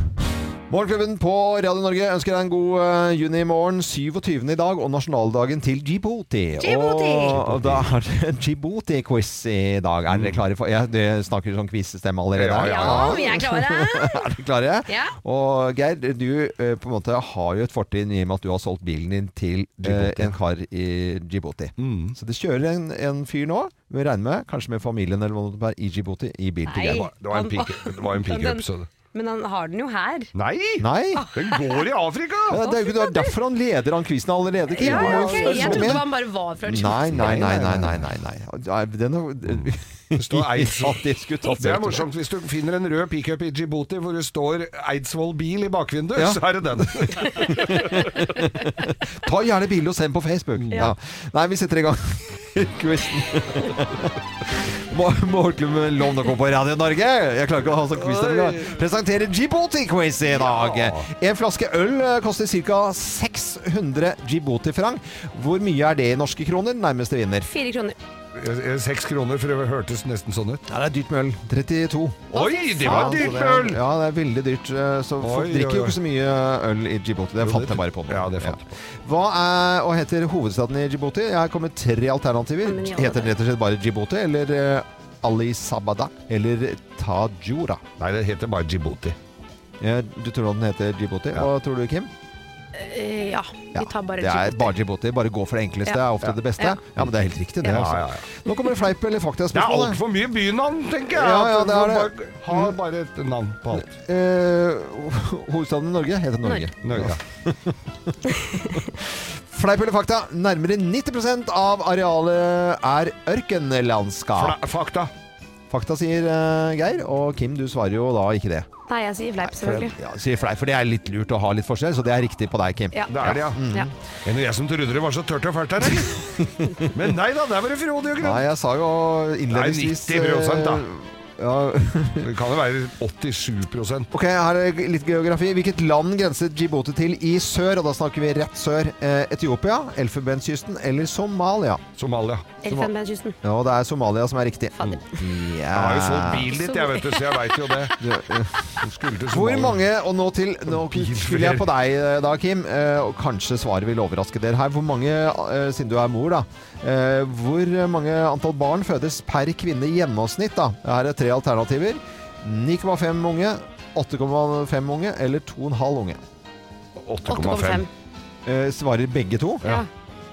Morgenklubben på Radio Norge ønsker deg en god eh, junimorgen. 27. i dag og nasjonaldagen til Djibouti. Djibouti! Og da er det en Djibouti-quiz i dag. Er dere klare for ja, Det snakker sånn quizstemme allerede. Ja, Ja, vi er klare. Er dere klare? Ja. Og Geir, du eh, på en måte har jo et fortrinn i og med at du har solgt bilen din til eh, en kar i Djibouti. Mm. Så det kjører en, en fyr nå, vi regner med, kanskje med familien eller noe, sånt, i Djibouti, i bil til Nei. Geir. Det var en pick- det var en pickup, så det Men han har den jo her. Nei! Nei! Den går i Afrika! Ja, det er jo ikke det er derfor han leder an quizen allerede. Kim. Ja, Du må jo ok, følge Jeg med. trodde han bare var fra Nei, nei, nei, nei, nei, nei, nei. Den er, Det står Eidsvoll. At de skulle tatt Det er morsomt hvis du finner en rød pickup i Djibouti hvor det står Eidsvoll bil i bakvinduet, Ja. så er det den. Ta gjerne bilde og send på Facebook. Ja. Nei, vi setter i gang quizen. Morgenklubben Lovende på Radio Norge. Jeg klarer ikke å ha sånn quiz der. men jeg Presenterer Djibouti-quiz i dag. En flaske øl eh, koster ca. 600 Djibouti-franc. Hvor mye er det i norske kroner? Nærmeste vinner. Fire kroner. Eh, eh, Seks kroner for det hørtes nesten sånn ut. Ja, det er dyrt med øl. 32. Oi, det var Ja, dyrt så med det- øl! Ja, det er veldig dyrt. eh, Så folk Oi, oi, drikker jo oi. ikke så mye eh, øl i Djibouti. Det Jo, fant det- jeg bare på nå. ja, det fant jeg på. Hva er og heter hovedstaden i Djibouti? Jeg har kommet med tre alternativer. Men i alle Heter den rett og slett bare Djibouti, eller eh, Ali Sabada, eller Tajura? Nei, det heter bare Djibouti. Eh, Du tror den heter Djibouti. Ja. Hva tror du, Kim? Eh, ja, vi tar bare det er Djibouti. bare Djibouti. Bare gå for det enkleste. Ja. er ofte det beste. Ja. Ja. men det er helt riktig, det. Ja, altså. ja, ja. Nå kommer det fleip eller Det er fakta-spørsmålet. altfor mye bynavn, tenker jeg. Ja, ja, det er Bare- det. Har bare et navn på alt. Eh, hovedstaden i Norge heter Norge. Norge. Norge. ja. Fleip eller fakta? Nærmere 90 av arealet er Fla- ørkenlandskap. Fakta. Fakta sier eh, Geir, og Kim, du svarer jo da ikke det. Nei, jeg sier fleip, For, selvfølgelig. ja, sier fleip, for det er litt lurt å ha litt forskjell, så det er riktig på deg, Kim. Mm. Ja. Det er det, ja. Ja. Er det jeg som trodde det var så tørt og fælt her, eller? Men nei da, der var det frodig og Nei, grønt. jeg sa jo innledningsvis Det er 90% da. eh, Ja. Det kan jo være 87 Ok, her er litt geografi. Hvilket land grenser Djibouti til i sør? Og da snakker vi rett sør. Eh, Etiopia, Elfenbenskysten eller Somalia? Somalia. Somalia. Elfenbenskysten. Ja, det er Somalia som er riktig. Mm, Fader. Ja. Jeg har jo solgt bil dit, jeg, vet du, så jeg veit jo det. Jeg skulle til Hvor Somalia. mange, og nå til Nå skulle jeg på deg eh, da, Kim, eh, og kanskje svaret vil overraske dere her. Hvor mange, eh, siden du er mor, da eh, Hvor mange antall barn fødes per kvinne i gjennomsnitt, da? Her er tre alternativer. 9,5 unge, 8,5 unge eller 2,5 unge. 8,5. Eh, Svarer begge to. Ja.